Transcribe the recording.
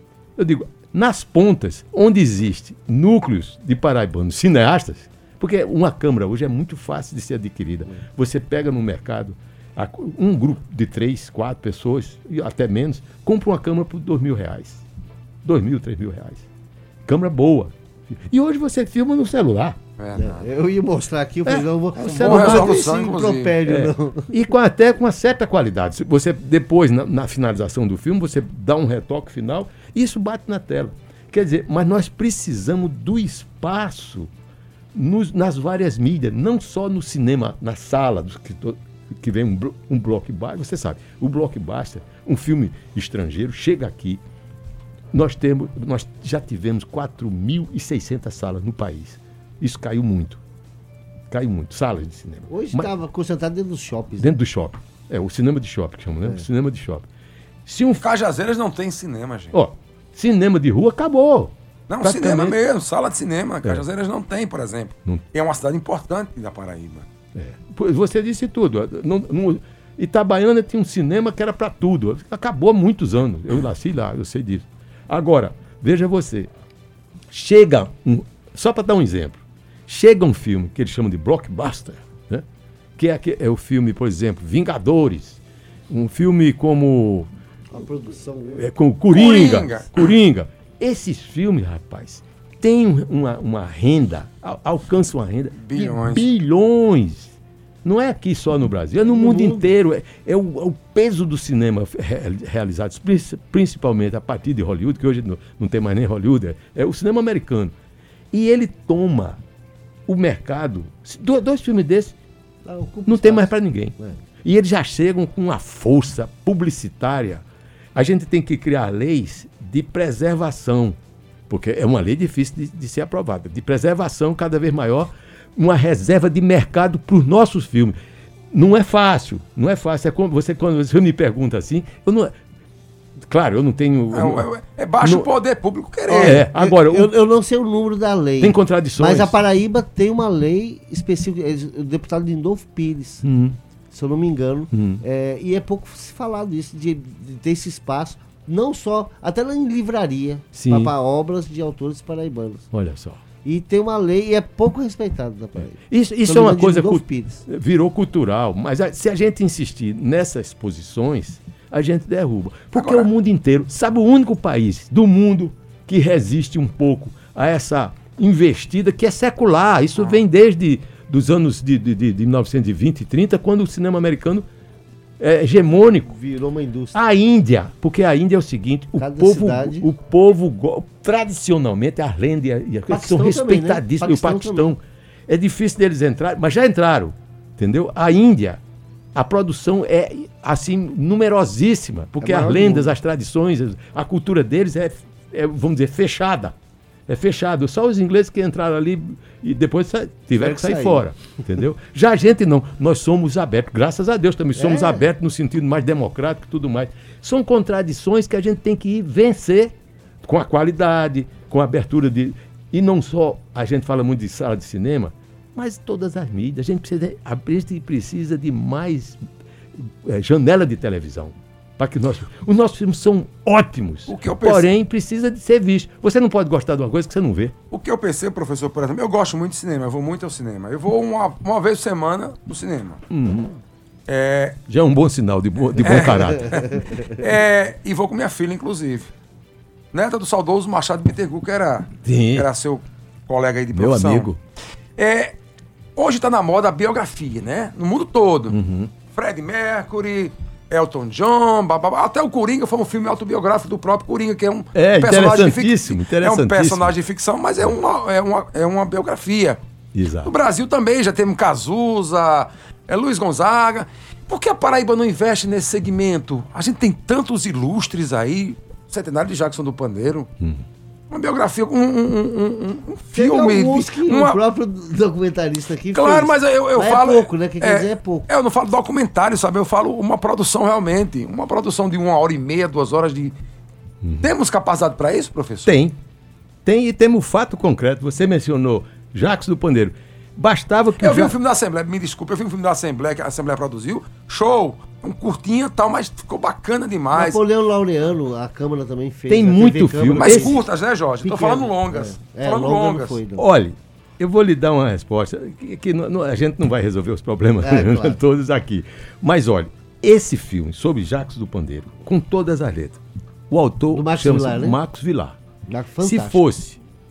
Eu digo, nas pontas, onde existe núcleos de paraibanos cineastas, porque uma câmera hoje é muito fácil de ser adquirida. Você pega no mercado, um grupo de três, quatro pessoas, e até menos, compra uma câmera por dois mil reais. Dois mil, três mil reais. Câmera boa. E hoje você filma no celular. Verdade. Eu ia mostrar aqui, eu falei, É, não, vou, é o uma celular não resolução, impropério, É. não. E com até com uma certa qualidade. Se Você depois, na, na finalização do filme, você dá um retoque final e isso bate na tela. Quer dizer, mas nós precisamos do espaço nos- nas várias mídias, não só no cinema, na sala, dos que, que vem um, um blockbuster. Você sabe, o blockbuster, um filme estrangeiro, chega aqui. Nós, temos, nós já tivemos 4.600 salas no país. Isso caiu muito. Caiu muito. Salas de cinema. Hoje estava concentrado dentro dos shoppings. Dentro do shopping. É, o cinema de shopping que chama, né? É. O cinema de shopping. Se um. Cajazeiras não tem cinema, gente. Ó, cinema de rua acabou. Não, cinema mesmo, sala de cinema. Cajazeiras não tem, por exemplo. Não. É uma cidade importante da Paraíba. É. Você disse tudo. Não, não- Itabaiana tinha um cinema que era para tudo. Acabou há muitos anos. Eu nasci lá, eu sei disso. Agora, veja você. Chega um. Só para dar um exemplo. Chega um filme que eles chamam de blockbuster, né? que é, que é o filme, por exemplo, Vingadores. Um filme como A produção. é, com Coringa, Coringa. Coringa. Esses filmes, rapaz, têm uma, uma renda, al- alcançam uma renda Bilhões. de bilhões. Não é aqui só no Brasil, é no, mundo, inteiro. É, é o, é o peso do cinema re- realizado, princi- principalmente a partir de Hollywood, que hoje não, não tem mais nem Hollywood, é, é o cinema americano. E ele toma o mercado. do- Dois filmes desses Ah, ocupa não tem mais para ninguém. É. E eles já chegam com uma força publicitária. A gente tem que criar leis de preservação, porque é uma lei difícil de, de ser aprovada, de preservação cada vez maior, uma reserva de mercado para os nossos filmes. Não é fácil, não é fácil. É como você quando você me pergunta assim, eu não, claro, eu não tenho. É, é- é baixo Não- o poder público querer. É, agora, eu, eu não sei o número da lei. tem contradições. Mas a Paraíba tem uma lei específica. é, O deputado Lindolfo Pires, Hum, se eu não me engano. hum. é, e é pouco se falado isso, de, de ter esse espaço. Não só, até lá em livraria, para obras de autores paraibanos. Olha só. E tem uma lei e é pouco respeitado na Paraíba. Isso, isso é uma coisa Pires. virou cultural, mas a- se a gente insistir nessas posições, a gente derruba. Porque Agora- o mundo inteiro, sabe o único país do mundo que resiste um pouco a essa investida que é secular. Isso vem desde dos anos de, de, de, de 1920 e 30, quando o cinema americano é hegemônico. Virou uma indústria. A Índia, porque a Índia é o seguinte, o Cada povo, cidade- o povo tradicionalmente a lenda e a, são Paquistão também, né? respeitadíssimos. E o Paquistão Paquistão é difícil deles entrarem, mas já entraram, entendeu? A Índia, a produção é assim numerosíssima, porque É as lendas, as tradições, a cultura deles é, é, vamos dizer, fechada. É fechado. Só os ingleses que entraram ali e depois tiveram que sair sair. fora. Entendeu? Já a gente não. Nós somos abertos. Graças a Deus também somos É. abertos no sentido mais democrático e tudo mais. São contradições que a gente tem que ir vencer com a qualidade, com a abertura de. E não só a gente fala muito de sala de cinema, mas todas as mídias. A gente precisa, de- a gente precisa de mais eh, janela de televisão. Para que nós, os nossos filmes são ótimos, O que eu porém precisa de ser visto. Você não pode gostar de uma coisa que você não vê. O que eu percebo, professor, por exemplo, eu gosto muito de cinema, eu vou muito ao cinema. Eu vou uma, uma vez por semana no cinema. É, Já é um bom sinal de, bo- de bom caráter. é, e vou com minha filha, inclusive. Neta do saudoso Machado Bittencourt, que era, Sim. era seu colega aí de Meu profissão. amigo. É, hoje está na moda a biografia, né? No mundo todo. Uhum. Fred Mercury, Elton John, bababá. até o Coringa foi um filme autobiográfico do próprio Coringa, que é um É, personagem de interessantíssimo, fic- É um interessantíssimo. personagem de ficção, mas é uma, é uma, é uma biografia. No Exato. Brasil também já temos Cazuza, é, Luiz Gonzaga. Por que a Paraíba não investe nesse segmento? A gente tem tantos ilustres aí. Centenário de Jackson do Pandeiro. Hum. Uma biografia, um, um, um, um- um filme. alguns que uma- o próprio documentarista aqui Claro, fez. mas eu, eu Mas falo. É pouco, né? Que quer dizer é pouco. Eu não falo documentário, sabe? Eu falo uma produção realmente. Uma produção de uma hora e meia, duas horas de. Temos capacidade para isso, professor? Tem. Tem e temos fato concreto. Você mencionou Jacques do Pandeiro. Bastava que Eu o vi um Ja- filme da Assembleia, me desculpe, eu vi um filme da Assembleia que a Assembleia produziu. Show! Um curtinho e tal, mas ficou bacana demais. Napoleão Laureano, a Câmara também fez. Tem muito Câmara. filme. Mas curtas, né, Jorge? Tô Pequeno. falando longas. É, falando longa longas. foi. Olha, eu vou lhe dar uma resposta que, que não- a gente não vai resolver os problemas É, claro. todos aqui. Mas olha, esse filme sobre Jacques do Pandeiro, com todas as letras, o autor Marcos chama-se Vilar, né? Marcos Vilar. Dá Se fantástico. fosse